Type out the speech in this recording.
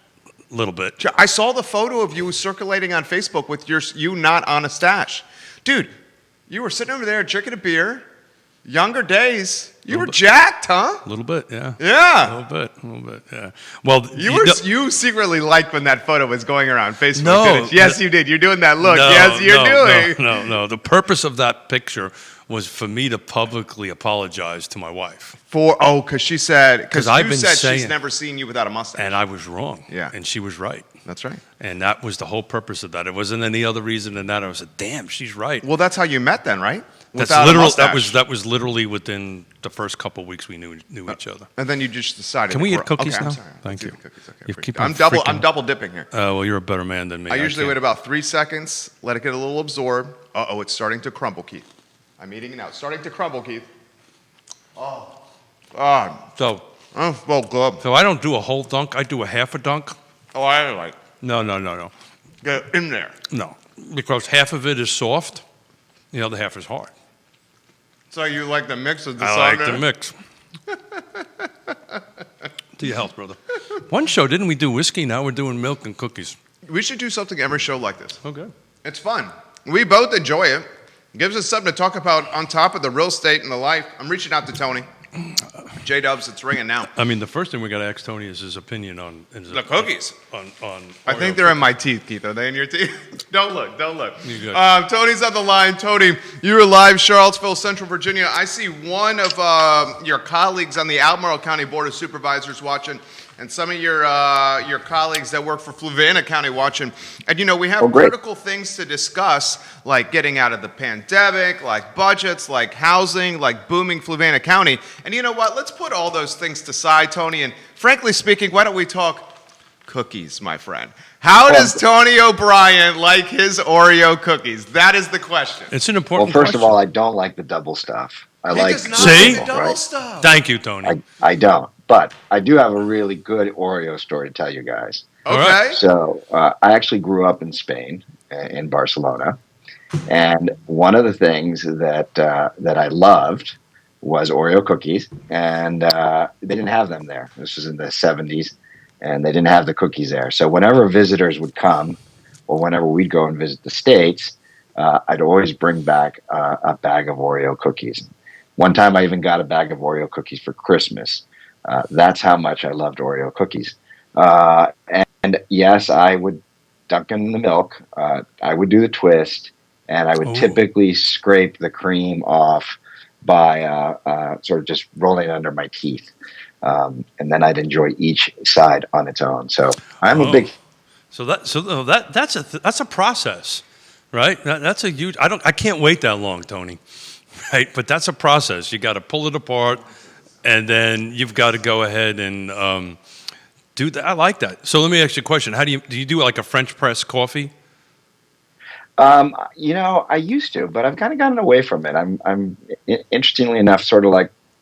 a little bit. Ju- I saw the photo of you circulating on Facebook with your you not on a stash, dude. You were sitting over there drinking a beer. Younger days, you were jacked, huh? A little bit, yeah. A Yeah. little bit, a little bit, yeah. Well, You were know- you secretly liked when that photo was going around Facebook. No. didn't you? Yes, you did. You're doing that look. No, yes, you're no, doing. No, no, no. The purpose of that picture was for me to publicly apologize to my wife, For oh, because she said because 'Cause you I've been said she's saying- never seen you without a mustache. and I was wrong. Yeah. and she was right, That's right. and that was the whole purpose of that. It wasn't any other reason than that. I was like, damn, she's right. Well, that's how you met then, right? That's Without a literal. mustache. That was that was literally within the first couple weeks we knew knew each other. And then you just decided. Can we to eat grow- cookies okay, now? I'm sorry. Let's Thank do you. the cookies, okay, You freak- keep on I'm double. I'm freaking- double dipping here. Uh, well, you're a better man than me. I usually can't- wait about three seconds, let it get a little absorbed. Uh oh, it's starting to crumble, Keith. I'm eating it now. It's starting to crumble, Keith. Oh, God. So, Oh, well, good. so I don't do a whole dunk. I do a half a dunk. Oh, I like No, no, no, no, get in there. no. Because half of it is soft, the other half is hard. So you like the mix of the I cider? like the mix. to your health, brother. One show didn't we do whiskey? Now we're doing milk and cookies. We should do something every show like this. Okay. It's fun. We both enjoy it. Gives us something to talk about on top of the real estate and the life. I'm reaching out to Tony. J Dubs, it's ringing now. I mean, the first thing we got to ask Tony is his opinion on is The cookies. On, on I Oreo think they're in my teeth, Keith. Are they in your teeth? don't look. Don't look. You good. Um, Tony's on the line. Tony, you're live, Charlottesville, Central Virginia. I see one of um your colleagues on the Albemarle County Board of Supervisors watching, and some of your uh, your colleagues that work for Fluvanna County watching. And you know, we have Oh, great. critical things to discuss, like getting out of the pandemic, like budgets, like housing, like booming Fluvanna County. And you know what? Let's put all those things to side, Tony. And frankly speaking, why don't we talk? cookies, my friend. How Oh. does Tony O'Brien like his Oreo cookies? That is the question. It's an Well, important. first of question. all, I don't like the double stuff. I He like does not the See? like the original, double right? stuff. thank you, Tony. I, I don't, but I do have a really good Oreo story to tell you guys. All right. Okay. So uh, I actually grew up in Spain, uh, in Barcelona, and one of the things that uh, that I loved was Oreo cookies, and uh, they didn't have them there. This was in the '70s, and they didn't have the cookies there. So whenever visitors would come, or whenever we'd go and visit the states, uh, I'd always bring back uh, a bag of Oreo cookies. One time, I even got a bag of Oreo cookies for Christmas. Uh, that's how much I loved Oreo cookies. Uh, and yes, I would dunk in the milk. Uh, I would do the twist, and I would Ooh. typically scrape the cream off by uh, uh, sort of just rolling it under my teeth. Um, and then I'd enjoy each side on its own. So I'm Oh. a big So that so uh, that that's a th- that's a process, right? That, that's a huge. I don't. I can't wait that long, Tony. Right, but that's a process. You got to pull it apart, and then you've got to go ahead and um, do that. I like that. So let me ask you a question. How do you do? You do like a French press coffee? Um, you know, I used to, but I've kind of gotten away from it. I'm, I'm i- interestingly enough, sort of like